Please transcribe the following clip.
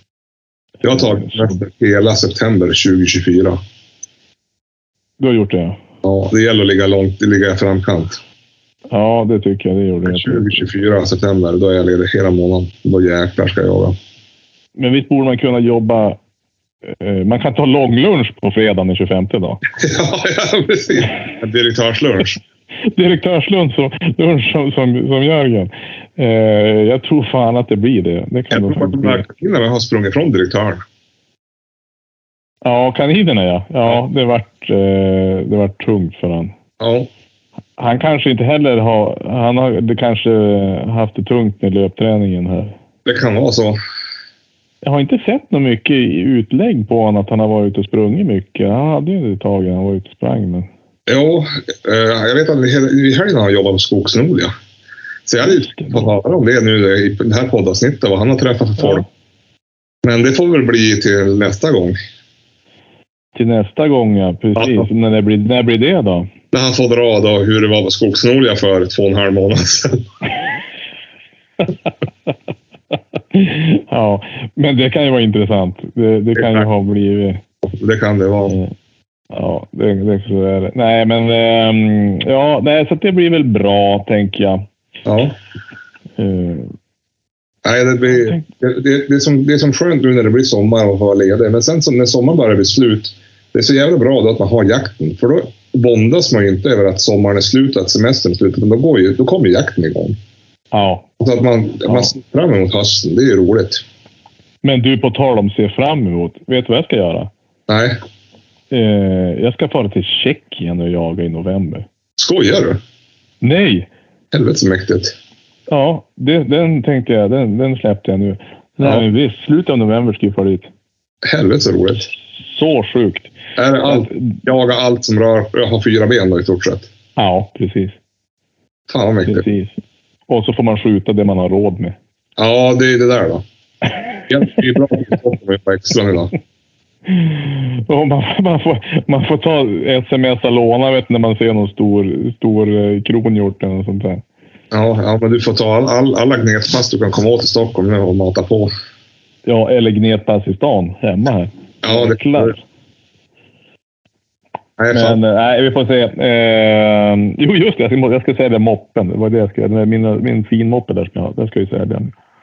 Jag har tagit semester hela september 2024. Du har gjort det? ja. Ja, det gäller att ligga långt, ligga i framkant. Ja, det tycker jag. Det gjorde jag. 2024 september, då är jag ledig hela månaden. Då jäklar ska jag jaga. Men visst borde man kunna jobba... eh, Man kan ta långlunch på fredagen den 25 då. ja, ja, precis. En direktörslunch. Direktörslunch som, lunch som, som, som Jörgen. Eh, jag tror fan att det blir det. Det Jag kan nog tror att de faktiskt bli. här kvinnorna har sprungit från direktören. Ja, kaninerna ja. Ja, det vart, eh, det vart tungt för han. Ja, Han kanske inte heller har... Han har det kanske haft det tungt med löpträningen här. det kan vara så. Jag har inte sett något mycket i utlägg på honom att han har varit ute och sprungit mycket. Han hade ju ett tag när han var ute och sprang. Men... Jo, eh, jag vet att i helgen har han jobbat på Skogsnoliga. Så jag hade ju tänkt på att prata om det nu i det här poddavsnittet, vad han har träffat för folk. Men det får väl bli till nästa gång. Till nästa gång ja, precis. Ja. När, det blir, när blir det då? När han får dra då hur det var på Skogsnoliga för två och en halv månad sedan. ja, men det kan ju vara intressant. Det, det kan ju ha blivit... eh, Det kan det vara. Ja, det, det så är det. Nej, men ehm, ja, nej, så att det blir väl bra tänker jag. Ja. Eh, Nej, det, blir, det, det, det, är som, det är som skönt nu när det blir sommar och vara ledig. Men sen som när sommaren börjar bli slut, det är så jävla bra då att man har jakten. För då bondas man ju inte över att sommaren är slut och att semestern är slut. Utan då, går ju, då kommer ju jakten igång. ja, Så att man, Ja. man ser fram emot hösten, det är ju roligt. men du på tal om se fram emot. Vet du vad jag ska göra? Nej, Eh, jag ska fara till Tjeckien och jaga i november. skojar du? Nej, Helvete så mäktigt. ja, det, den tänkte jag. Den, den släppte jag nu. Nej, Ja. men visst. Slutet av november ska vi fara dit. Helvete så roligt. Så sjukt. Är det allt, jaga allt som rör, har fyra ben då i stort sett. Ja, precis. Fan vad mäktigt. precis. Och så får man skjuta det man har råd med. Ja, det är det där då. Jag är bra på extra idag. Och man, man, får, man får ta sms och låna vet, när man ser någon stor, stor eh, kronhjort eller något sånt där. Ja, ja, men du får ta all, all, alla gnetpass du kan komma åt i Stockholm nu och mata på. Ja, eller gnetpass i stan hemma här. Ja, det klart. Nej, fan. Men eh, nej, vi får se. Eh, jo, just det. Jag ska, jag ska sälja moppen. Det var det jag ska göra. Min, min finmoppe där ska jag ha. Den ska jag ju sälja.